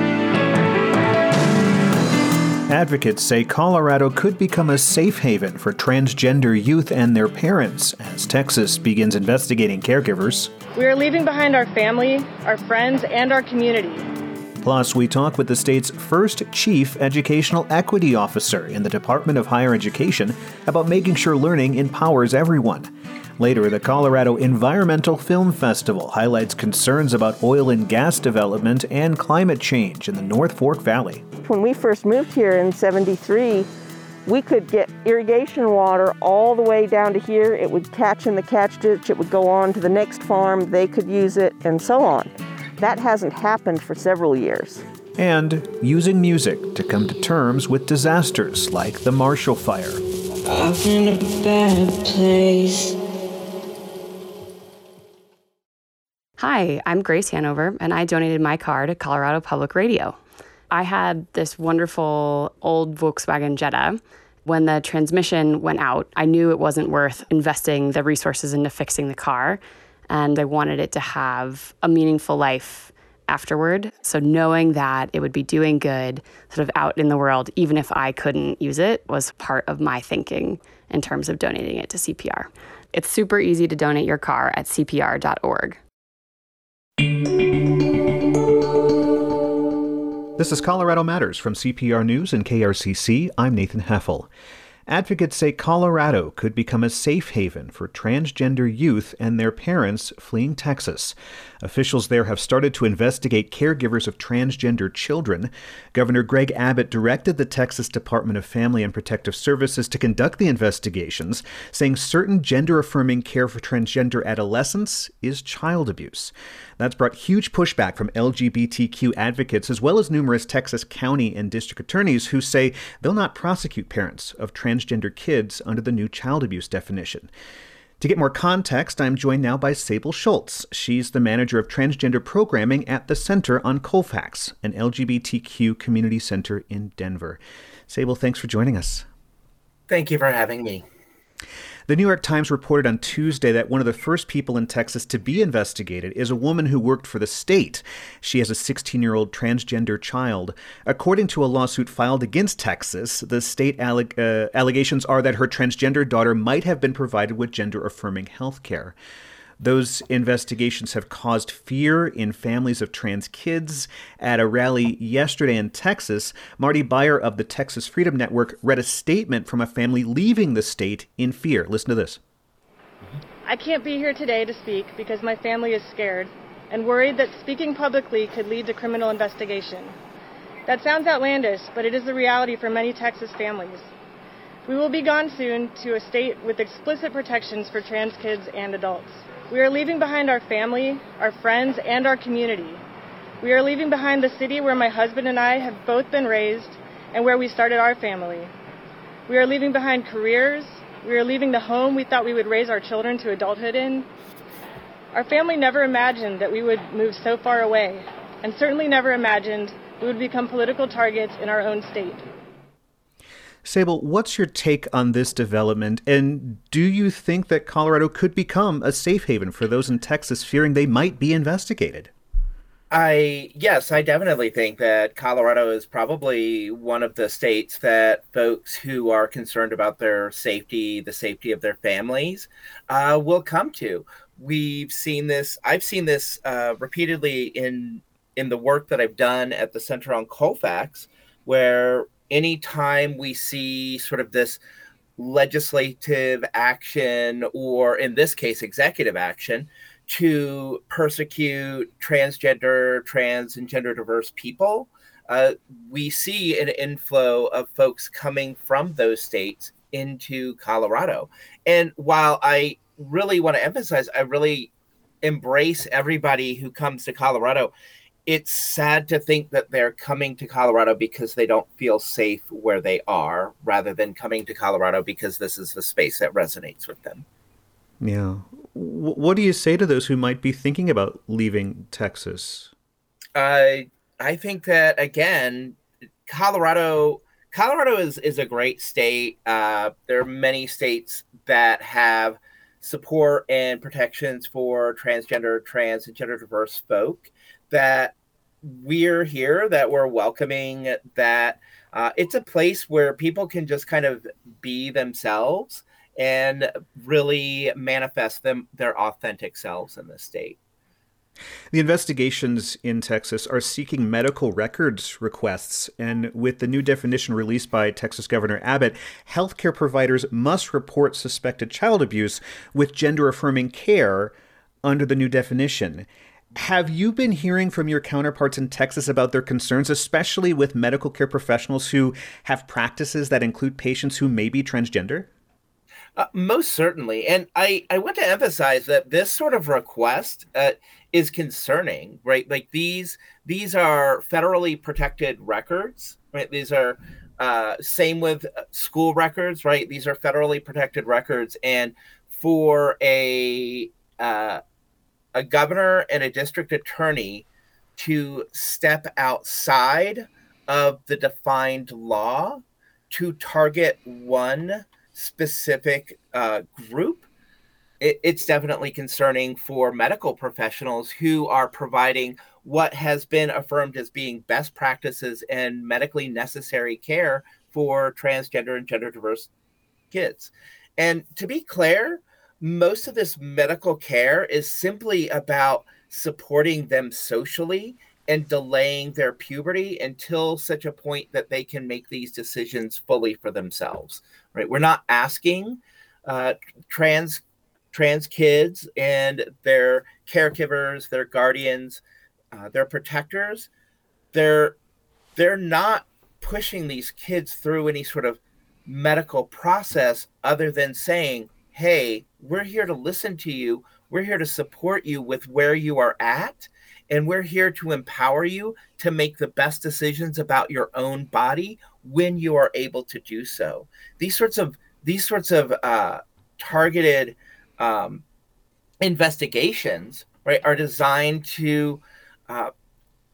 Advocates say Colorado could become a safe haven for transgender youth and their parents as Texas begins investigating caregivers. We are leaving behind our family, our friends, and our community. Plus, we talk with the state's first chief educational equity officer in the Department of Higher Education about making sure learning empowers everyone. Later, the Colorado Environmental Film Festival highlights concerns about oil and gas development and climate change in the North Fork Valley. When we first moved here in 73, we could get irrigation water all the way down to here. It would catch in the catch ditch, it would go on to the next farm, they could use it, and so on. That hasn't happened for several years. And using music to come to terms with disasters like the Marshall Fire. I'm in a bad place. Hi, I'm Grace Hanover, and I donated my car to Colorado Public Radio. I had this wonderful old Volkswagen Jetta. When the transmission went out, I knew it wasn't worth investing the resources into fixing the car, and I wanted it to have a meaningful life afterward. So, knowing that it would be doing good sort of out in the world, even if I couldn't use it, was part of my thinking in terms of donating it to CPR. It's super easy to donate your car at cpr.org. This is Colorado Matters from CPR News and KRCC. I'm Nathan Heffel. Advocates say Colorado could become a safe haven for transgender youth and their parents fleeing Texas. Officials there have started to investigate caregivers of transgender children. Governor Greg Abbott directed the Texas Department of Family and Protective Services to conduct the investigations, saying certain gender affirming care for transgender adolescents is child abuse. That's brought huge pushback from LGBTQ advocates as well as numerous Texas county and district attorneys who say they'll not prosecute parents of transgender kids under the new child abuse definition. To get more context, I'm joined now by Sable Schultz. She's the manager of transgender programming at the Center on Colfax, an LGBTQ community center in Denver. Sable, thanks for joining us. Thank you for having me. The New York Times reported on Tuesday that one of the first people in Texas to be investigated is a woman who worked for the state. She has a 16 year old transgender child. According to a lawsuit filed against Texas, the state alleg- uh, allegations are that her transgender daughter might have been provided with gender affirming health care. Those investigations have caused fear in families of trans kids. At a rally yesterday in Texas, Marty Beyer of the Texas Freedom Network read a statement from a family leaving the state in fear. Listen to this. I can't be here today to speak because my family is scared and worried that speaking publicly could lead to criminal investigation. That sounds outlandish, but it is the reality for many Texas families. We will be gone soon to a state with explicit protections for trans kids and adults. We are leaving behind our family, our friends, and our community. We are leaving behind the city where my husband and I have both been raised and where we started our family. We are leaving behind careers. We are leaving the home we thought we would raise our children to adulthood in. Our family never imagined that we would move so far away, and certainly never imagined we would become political targets in our own state. Sable, what's your take on this development? And do you think that Colorado could become a safe haven for those in Texas fearing they might be investigated? I yes, I definitely think that Colorado is probably one of the states that folks who are concerned about their safety, the safety of their families, uh, will come to. We've seen this. I've seen this uh, repeatedly in in the work that I've done at the Center on Colfax, where anytime we see sort of this legislative action, or in this case, executive action, to persecute transgender, trans, and gender diverse people, uh, we see an inflow of folks coming from those states into Colorado. And while I really want to emphasize, I really embrace everybody who comes to Colorado it's sad to think that they're coming to Colorado because they don't feel safe where they are, rather than coming to Colorado because this is the space that resonates with them. Yeah. What do you say to those who might be thinking about leaving Texas? I I think that again, Colorado Colorado is is a great state. Uh, there are many states that have support and protections for transgender, trans, and gender diverse folk, that we're here, that we're welcoming, that uh, it's a place where people can just kind of be themselves and really manifest them their authentic selves in the state. The investigations in Texas are seeking medical records requests, and with the new definition released by Texas Governor Abbott, healthcare providers must report suspected child abuse with gender affirming care under the new definition. Have you been hearing from your counterparts in Texas about their concerns, especially with medical care professionals who have practices that include patients who may be transgender? Uh, most certainly. And I, I want to emphasize that this sort of request uh, is concerning, right? Like these these are federally protected records, right? These are uh, same with uh, school records, right? These are federally protected records, and for a uh, a governor and a district attorney to step outside of the defined law to target one specific uh, group it, it's definitely concerning for medical professionals who are providing what has been affirmed as being best practices and medically necessary care for transgender and gender diverse kids. And to be clear, most of this medical care is simply about supporting them socially and delaying their puberty until such a point that they can make these decisions fully for themselves right? We're not asking uh, trans trans kids and their caregivers, their guardians, uh, their protectors, they're they're not pushing these kids through any sort of medical process other than saying, "Hey, we're here to listen to you. We're here to support you with where you are at." And we're here to empower you to make the best decisions about your own body when you are able to do so. These sorts of these sorts of uh, targeted um, investigations, right, are designed to uh,